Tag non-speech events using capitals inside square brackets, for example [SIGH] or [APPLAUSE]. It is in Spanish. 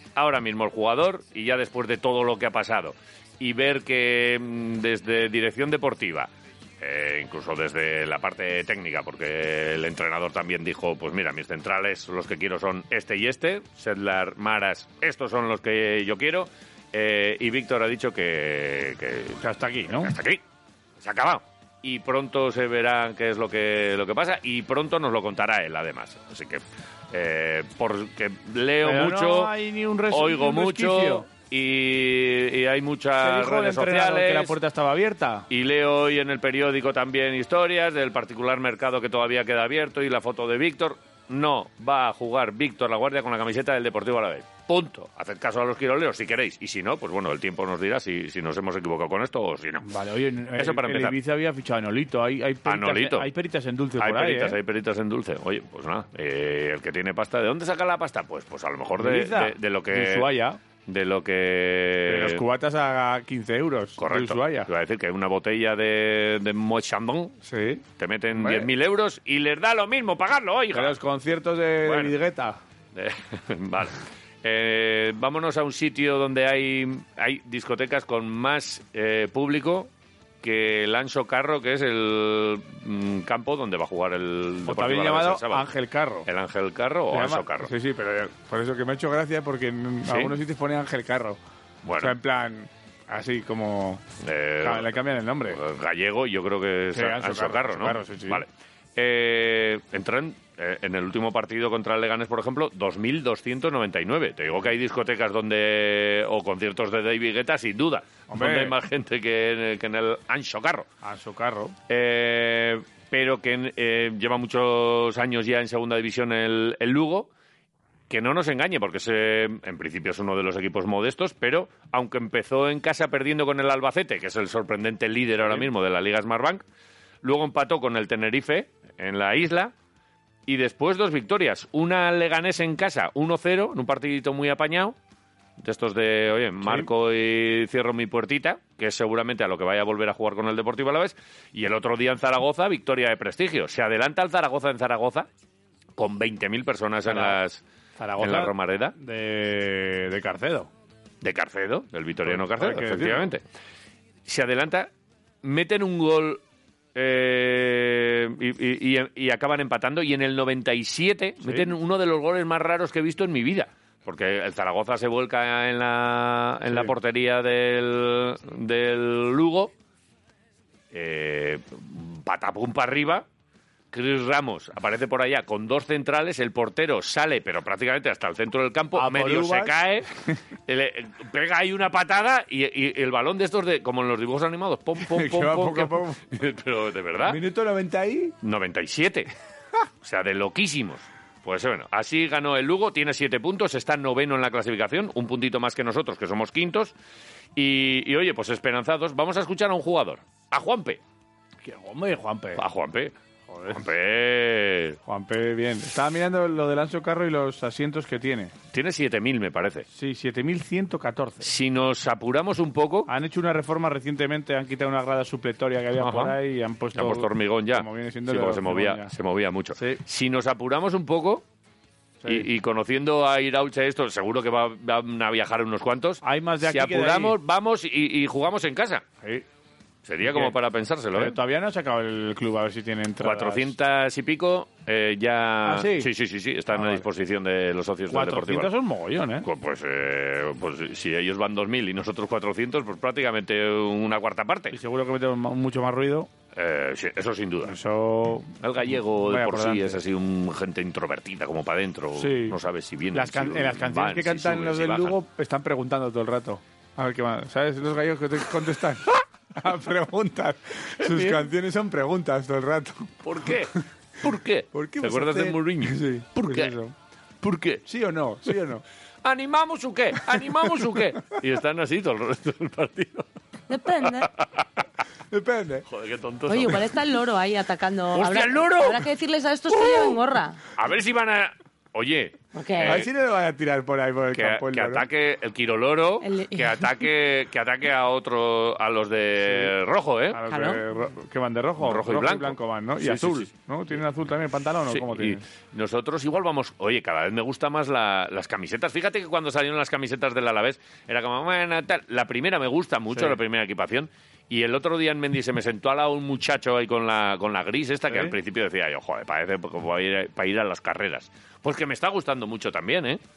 Ahora mismo el jugador y ya después de todo lo que ha pasado y ver que mm, desde dirección deportiva, eh, incluso desde la parte técnica, porque el entrenador también dijo, pues mira, mis centrales los que quiero son este y este, Sedlar, Maras, estos son los que yo quiero. eh, y Víctor ha dicho que- que O sea, hasta aquí, ¿no? hasta aquí. Se ha acabado. Y pronto se verá qué es lo que, lo que pasa y pronto nos lo contará él, además. Así que, eh, porque leo Pero no mucho, hay ni un res- ni oigo un mucho resquicio. y, y hay Se muchas dijo al redes entrenador sociales. que la puerta estaba abierta. Y leo hoy en el periódico también historias del particular mercado que todavía queda abierto y la foto de Víctor. No va a jugar Víctor La Guardia con la camiseta del Deportivo Alavés. Punto. Haced caso a los quiroleos si queréis. Y si no, pues bueno, el tiempo nos dirá si, si nos hemos equivocado con esto o si no. Vale, oye, en- Eso el- para el empezar. Ibiza había fichado a Nolito. Hay, hay peritas, Nolito. hay peritas en dulce Hay por ahí, peritas, ¿eh? hay peritas en dulce. Oye, pues nada, eh, el que tiene pasta, ¿de dónde saca la pasta? Pues, pues a lo mejor de, Ibiza. de- de lo que... De Ushuaia. De lo que... De los cubatas a 15 euros. De eh, Correcto. Ushuaia. Te iba a decir que una botella de, de Moet Chandon Sí. te meten Hombre. 10.000 euros y les da lo mismo pagarlo, De oiga. los conciertos de, Bueno. de Vidigueta. [LAUGHS] Eh, vale. Eh, vámonos a un sitio donde hay, hay discotecas con más eh, público que el Anso Carro, que es el mm, campo donde va a jugar el O Deportivo también Alavés el llamado sábado. Ángel Carro. ¿El Ángel Carro Se o llama- Anso Carro? Sí, sí, pero eh, por eso que me ha hecho gracia porque en ¿Sí? algunos sitios pone Ángel Carro. O sea, en Bueno, plan, así como... eh, pues, Claro, le cambian el nombre. gallego yo creo que es Sí, Anso Anso Carro, Carro, Anso ¿no? Carro, sí, sí. Vale. Eh, entran eh, en el último partido contra el Leganés, por ejemplo, 2.299. Te digo que hay discotecas donde o conciertos de David Guetta, sin duda, Hombre. donde hay más gente que en, el- que en el Anso Carro. Anso Carro. Eh, pero que eh, lleva muchos años ya en segunda división el, el Lugo. Que no nos engañe, porque es, eh, en principio es uno de los equipos modestos, pero aunque empezó en casa perdiendo con el Albacete, que es el sorprendente líder ahora mismo de la Liga Smartbank, luego empató con el Tenerife en la isla y después dos victorias. Una al Leganés en casa, 1-0, en un partidito muy apañado, de estos de, oye, marco y cierro mi puertita, que es seguramente a lo que vaya a volver a jugar con el Deportivo Alavés, y el otro día en Zaragoza, victoria de prestigio. Se adelanta al Zaragoza en Zaragoza con 20.000 personas en Zara- las Zaragoza. en la Romareda De, de Carcedo. de Carcedo, del Vitoriano Pues, Carcedo, hay que efectivamente. Se adelanta meten un gol eh, y, y- y- y acaban empatando. Y en el 97 meten uno de los goles más raros que he visto en mi vida. Porque el Zaragoza se vuelca en la, en la portería del, del Lugo. Eh, patapum para arriba. Chris Ramos aparece por allá con dos centrales, el portero sale, pero prácticamente hasta el centro del campo, A por medio se uvas. [LAUGHS] cae, le- pega ahí una patada y, y el balón de estos, de, como en los dibujos animados, pom, pom, [LAUGHS] Que pom, va pom, poco a que- poco. [LAUGHS] Pero de verdad, Minuto 90 ahí. 97. O sea, de loquísimos. Pues bueno, así ganó el Lugo, tiene siete puntos, está noveno en la clasificación, un puntito más que nosotros, que somos quintos. Y, y oye, pues esperanzados, vamos a escuchar a un jugador, a Juanpe. Qué hombre, Juanpe. A Juanpe. Joder. Juanpe. Juanpe, bien. Estaba mirando lo de Ancho Carro y los asientos que tiene. Tiene 7.000, me parece. Sí, 7.114. Si nos apuramos un poco, Han hecho una reforma recientemente, han quitado una grada supletoria que había Ajá. por ahí y han puesto, ya puesto hormigón ya. Como viene siendo Sí, lo- porque se movía, hormigón ya. se movía mucho. Sí. Si nos apuramos un poco, Sí. y, y conociendo a Iraucha esto, seguro que va- van a viajar unos cuantos. Hay más de Si aquí que de apuramos, ahí. vamos y, y jugamos en casa. Sí. Sería ¿Y como qué? para pensárselo, ¿eh? Pero todavía no ha sacado el club a ver si tiene entradas. 400 y pico eh, ya... ¿Ah, sí? sí, sí, sí, sí, están Ah, a vale. disposición de los socios del 400 Deportivo. es un mogollón, ¿eh? Co- Pues, eh, pues si ellos van 2.000 y nosotros 400, pues prácticamente una cuarta parte. Y seguro que metemos ma- mucho más ruido. Eh, sí, eso sin duda. Eso. El gallego Mm, de Vaya por sí adelante. es así, un gente introvertida como para adentro. Sí. Pues No sabes si viene. Las can- en las canciones que cantan los del Lugo están preguntando todo el rato. A ver qué van. ¿Sabes? Los gallegos que te contestan. [LAUGHS] A preguntas. Sus canciones son preguntas todo el rato. ¿Por [LAUGHS] qué? ¿Por qué? ¿Por qué ¿Te vas a acuerdas de hacer- Mourinho? Sí, ¿Por pues qué? eso. ¿Por qué? ¿Sí o no? ¿Sí o no? ¿Animamos o qué? ¿Animamos o qué? [LAUGHS] Y están así todo el resto del partido. [LAUGHS] Depende. [LAUGHS] Depende. Joder, qué tonto. Oye, igual está el loro ahí atacando. ¡Hostia, Habrá- el loro! Habrá que decirles a estos que ¡Uh! lleven gorra. A ver si van a... Oye, ¿Por qué? A ver si no lo van a tirar por ahí por el Eh, que, campo el que loro. ataque el Quiroloro, El- que ataque que ataque a otro, a los de rojo, ¿eh? A los Claro. de ro- que van de rojo, Rojo y blanco. van, ¿no? Y Sí, sí, azul, sí. ¿no? ¿Tienen azul también el pantalón o Sí, cómo y tienen? nosotros igual vamos. Oye, cada vez me gustan más la- las camisetas. Fíjate que cuando salieron las camisetas del Alavés era como, bueno, tal. La primera me gusta mucho, Sí. la primera equipación. Y el otro día en Mendy se me sentó al lado un muchacho ahí con la, con la gris esta que ¿Sí? al principio decía yo, joder, parece como para ir, para ir a las carreras. Pues que me está gustando mucho también, ¿eh?